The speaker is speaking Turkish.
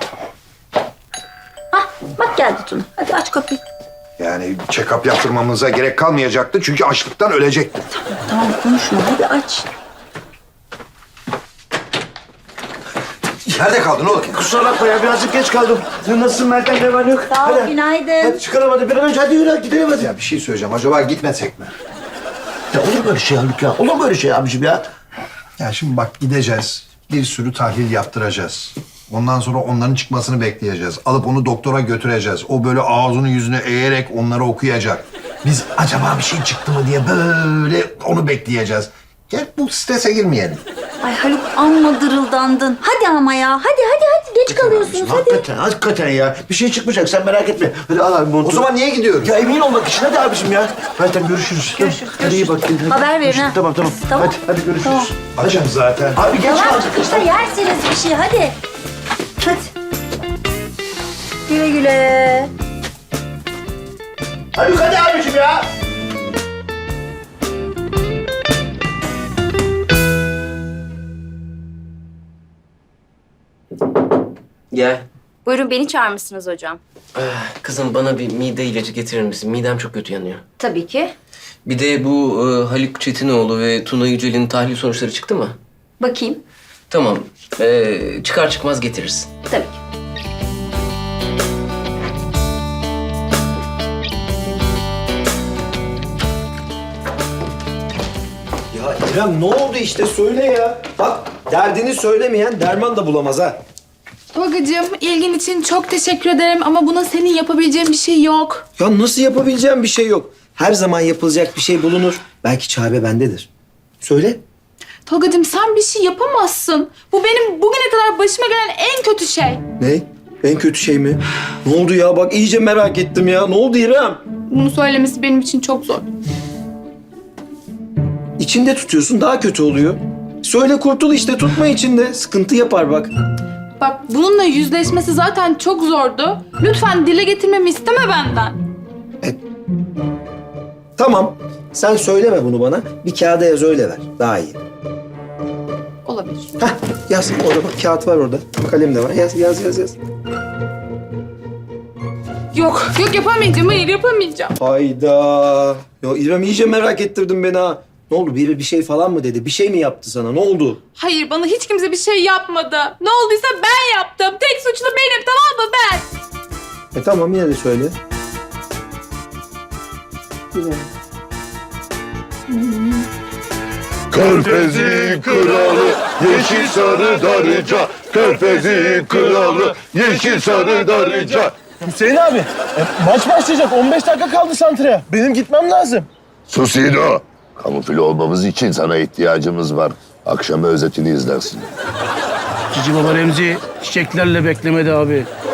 Ah bak geldi Tuna. Hadi aç kapıyı. Yani check-up yaptırmamıza gerek kalmayacaktı çünkü açlıktan ölecekti. Tamam konuşma hadi aç. Nerede kaldın oğlum? Kusura bakma ya birazcık geç kaldım. Sen nasılsın Meltem ne var yok? Sağ ol Hadi. günaydın. Hadi çıkalım hadi bir an önce hadi yürü gidelim hadi. Ya bir şey söyleyeceğim. Acaba gitmesek mi? Ya olur böyle şey Haluk ya. Olur böyle şey abicim ya. Ya şimdi bak gideceğiz. Bir sürü tahlil yaptıracağız. Ondan sonra onların çıkmasını bekleyeceğiz. Alıp onu doktora götüreceğiz. O böyle ağzını yüzünü eğerek onları okuyacak. Biz acaba bir şey çıktı mı diye böyle onu bekleyeceğiz. Gel bu strese girmeyelim. Ay Haluk amma dırıldandın. Hadi ama ya hadi hadi hadi geç kalıyorsunuz hadi. Hakikaten, hakikaten ya. Bir şey çıkmayacak sen merak etme. Hadi al abi montunu. O zaman niye gidiyoruz? Ya emin olmak için hadi abicim ya. Meltem görüşürüz. Görüşürüz, Hadi iyi bak. görüşürüz. hadi. Haber verin Görüşürüz. ha. Tamam tamam. Tamam. Hadi, hadi görüşürüz. Tamam. Acım zaten. Abi geç Tamam kaldık. çıkışta yersiniz bir şey hadi. Hadi. Güle güle. Haluk hadi abicim ya. Gel. Buyurun beni çağırmışsınız hocam. Ah, Kızım bana bir mide ilacı getirir misin? Midem çok kötü yanıyor. Tabii ki. Bir de bu e, Haluk Çetinoğlu ve Tuna Yücel'in tahlil sonuçları çıktı mı? Bakayım. Tamam. E, çıkar çıkmaz getirirsin. Tabii ki. Ya İrem ne oldu işte söyle ya. Bak derdini söylemeyen derman da bulamaz ha. Tolgacığım ilgin için çok teşekkür ederim ama buna senin yapabileceğin bir şey yok. Ya nasıl yapabileceğim bir şey yok. Her zaman yapılacak bir şey bulunur. Belki çare bendedir. Söyle. Tolgacığım sen bir şey yapamazsın. Bu benim bugüne kadar başıma gelen en kötü şey. Ne? En kötü şey mi? Ne oldu ya? Bak iyice merak ettim ya. Ne oldu İrem? Bunu söylemesi benim için çok zor. İçinde tutuyorsun daha kötü oluyor. Söyle kurtul işte tutma içinde. Sıkıntı yapar bak. Bak bununla yüzleşmesi zaten çok zordu. Lütfen dile getirmemi isteme benden. Tamam. Sen söyleme bunu bana. Bir kağıda yaz öyle ver. Daha iyi. Olabilir. Hah yaz. Orada bak kağıt var orada. Kalem de var. Yaz yaz yaz yaz. Yok, yok yapamayacağım. Hayır yapamayacağım. Hayda. Ya İrem iyice merak ettirdin beni ha. Ne oldu? Biri bir şey falan mı dedi? Bir şey mi yaptı sana? Ne oldu? Hayır bana hiç kimse bir şey yapmadı. Ne olduysa ben yaptım. Tek suçlu benim tamam mı ben? E tamam yine de söyle. Güzel. Körfezi kralı yeşil sarı darıca Körfezi kralı yeşil sarı darıca Hüseyin abi e, maç başlayacak 15 dakika kaldı santraya. Benim gitmem lazım. Susino Kamufle olmamız için sana ihtiyacımız var Akşam özetini izlersin Cici Baba Remzi çiçeklerle beklemedi abi.